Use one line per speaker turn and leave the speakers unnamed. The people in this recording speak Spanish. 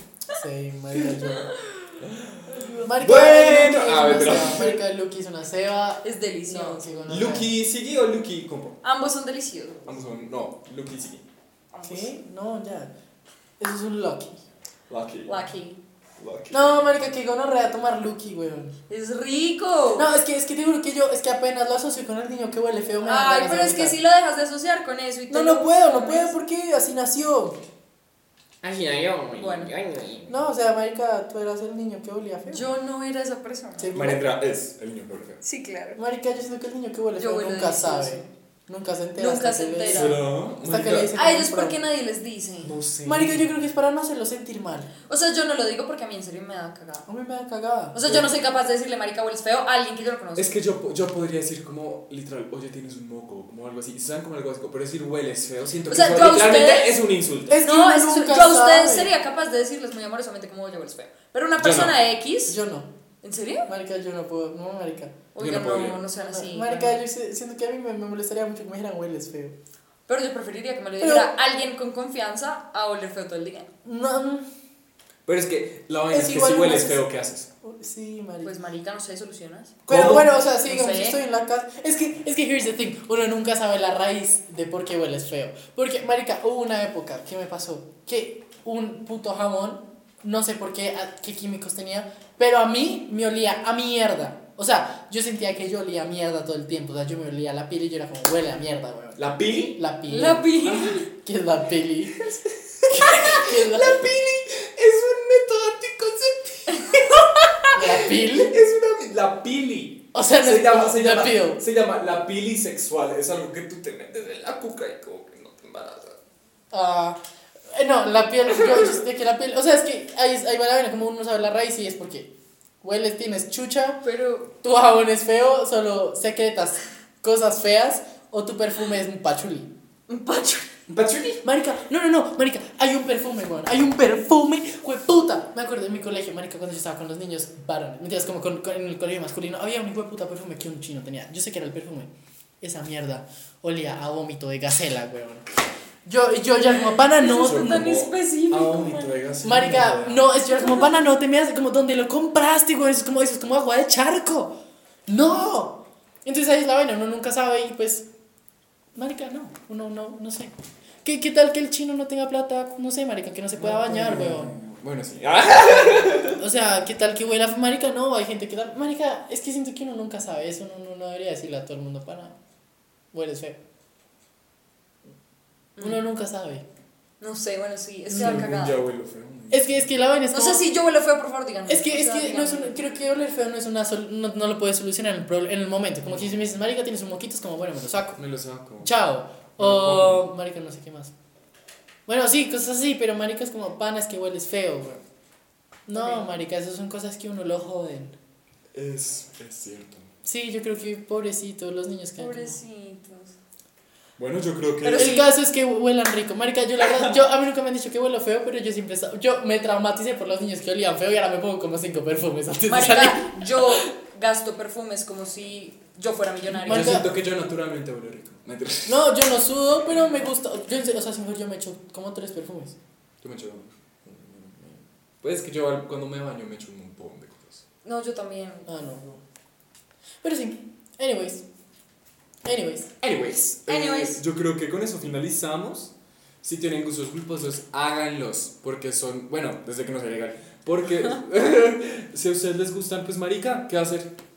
Sí, marica, yo. Marica,
Bueno,
Lucky es
a
una
ver, pero-
ceba, marica, Lucky es una ceba.
Es
No,
delicioso.
qué gonorrea.
¿Lucky Siggy o Lucky Compo?
Ambos son deliciosos.
Vamos a un. No, Lucky Siggy.
Ambos.
¿Qué? No, ya. Eso es un lucky.
Lucky.
Lucky.
Lucky.
No, marica, que gonorrea tomar lucky, weón.
Es rico.
No, es que, es que te juro que yo, es que apenas lo asocio con el niño que huele feo. me dan
Ay,
ganas de
pero es que
vomitar.
si lo dejas de asociar con eso y
No,
te
no
lo-
puedo, no puedo, porque así nació.
Bueno.
No, o sea, marica, tú eras el niño que olía feo.
Yo no era esa persona.
Sí.
Mariandra es el niño perfecto.
Sí, claro.
Marica, yo siento que el niño que huele
Yo
feo
huelo
nunca
delicioso.
sabe. Nunca se entera.
Nunca
hasta
se
que le-
entera.
¿Será?
Hasta que
Marica,
le dicen
A
que
ellos
compra-
porque nadie les dice.
No sé.
Marica, yo creo que es para no hacerlo sentir mal.
O sea, yo no lo digo porque a mí en serio me da cagada.
A mí me da cagada.
O sea, yo no soy capaz de decirle marica hueles feo a alguien que yo no conozco.
Es que yo, po- yo podría decir como literal, oye, tienes un moco, como algo así. Saben como algo así, pero decir hueles feo, siento
O
que
sea,
eso
yo a
literalmente
ustedes-
es un insulto.
Es que
no,
uno
es que
nunca
yo a ustedes
sabe.
sería capaz de decirles muy amorosamente como oye hueles feo. Pero una
Yo
persona
no.
X.
Yo no.
¿En serio?
Marica, yo no puedo. No, marica.
Yo
Oiga,
no
no,
podría.
no, sean así.
Marica, yo si- siento que a mí me, me molestaría mucho que me dijeran hueles feo.
Pero yo preferiría que me lo
Pero-
dijera alguien con confianza a oler feo todo el día.
No, mm,
Pero es que la vaina
Es
es, que
igual
si hueles
una-
feo, ¿qué haces?
Sí, marica.
Pues marica, no sé, solucionas.
Pero
¿Cómo?
bueno, o sea, sí,
No
digamos,
sé.
yo estoy en la casa. Es que, es que here's the thing. Uno nunca sabe la raíz de por qué hueles feo. Porque, marica, hubo una época que me pasó que un puto jamón, no sé por qué, a- qué químicos tenía, pero a mí me olía a mierda. O sea, yo sentía que yo olía a mierda todo el tiempo. O sea, yo me olía la piel y yo era como, huele a mierda, weón.
¿La pili?
La pili.
La pili.
¿Qué es la pili? ¿Qué, qué es la,
Es un
la pili?
método anticonceptivo. Es una. La pili.
O sea, no
se
es
llama,
como
se,
la
llama,
pil.
se llama la pili sexual. Es algo que tú te metes en la cuca y como que no te embarazas.
Ah, eh, no, la piel, yo yo sentía que la piel, o sea, es que ahí, es- ahí va la vena, como uno sabe la raíz y es porque hueles, tienes chucha,
Pero
tu jabón es feo, solo secretas cosas feas o tu perfume es un pachuli.
un pacho.
¿Pachuli?
Marica, no, no, no, Marica, hay un perfume, weón, hay un perfume, hueputa. Me acuerdo en mi colegio, Marica, cuando yo estaba con los niños varones, mentiras, como con- con- en el colegio masculino, había un hueputa perfume que un chino tenía. Yo sé que era el perfume. Esa mierda olía a vómito de gacela, weón. Yo, yo ya como pana, no,
Eso es tan específico,
Ah, bonito,
man.
oiga, sí,
Marica,
no.
no, es yo era como pana, no te miras como donde lo compraste, güey. Eso es como, eso es como agua de charco. No. Entonces ahí es la vaina, uno nunca sabe y pues. Marica, no, uno no, no sé. ¿Qué, ¿Qué tal que el chino no tenga plata? No sé, marica, que no se pueda bañar,
pues,
weón.
Bueno, sí. Ah,
O sea, ¿qué tal que huela? a- Marica, no, hay gente que tal. Marica, es que siento que uno nunca sabe eso, uno no debería decirle a todo el mundo, pana, hueles feo. Uno nunca sabe.
No sé, bueno, sí, es que
Algún
la
día
cagada.
huelo feo.
Es que, es que la vaina es
No
como-
sé si yo huelo feo, por favor, díganme.
Es que,
O
es
sea,
que no es
díganme.
una- creo que oler feo no es una sol- no, no lo puedes solucionar en el, prob- en el momento. Como que si me dices, marica, tienes un moquito, es como, bueno, me lo saco.
Me lo saco.
Chao. O, marica, no sé qué más. Bueno, sí, cosas así, pero marica es como, pana, es que hueles feo, bro. No,
Ok.
marica, esas son cosas que uno lo joden.
Es, es cierto.
Sí, yo creo que pobrecito, los niños que
Pobrecitos.
Bueno, yo creo que.
Pero el caso es que huelan rico. Marica, yo la verdad, yo, a mí nunca me han dicho que huelo feo, pero yo siempre, sa- yo me traumaticé por los niños que olían feo y ahora me pongo como cinco perfumes antes de salir.
Marica, yo gasto perfumes como si yo fuera millonaria.
yo
Marica-
siento que yo naturalmente huelo rico. Mentira.
No, yo no sudo, pero me gusta. Yo, en serio, o sea, siempre yo me echo como tres perfumes.
Yo me echo. Mm, Pues es que yo al- cuando me baño me echo un montón de cosas.
No, yo también.
Ah, no, no. Pero sí, anyways. Anyways.
Anyways. eh,
Anyways.
yo creo que con eso finalizamos. Si tienen gustos culposos, háganlos. Porque son. Bueno, desde que no sea legal. Porque si a ustedes les gustan, pues marica, ¿qué hacer?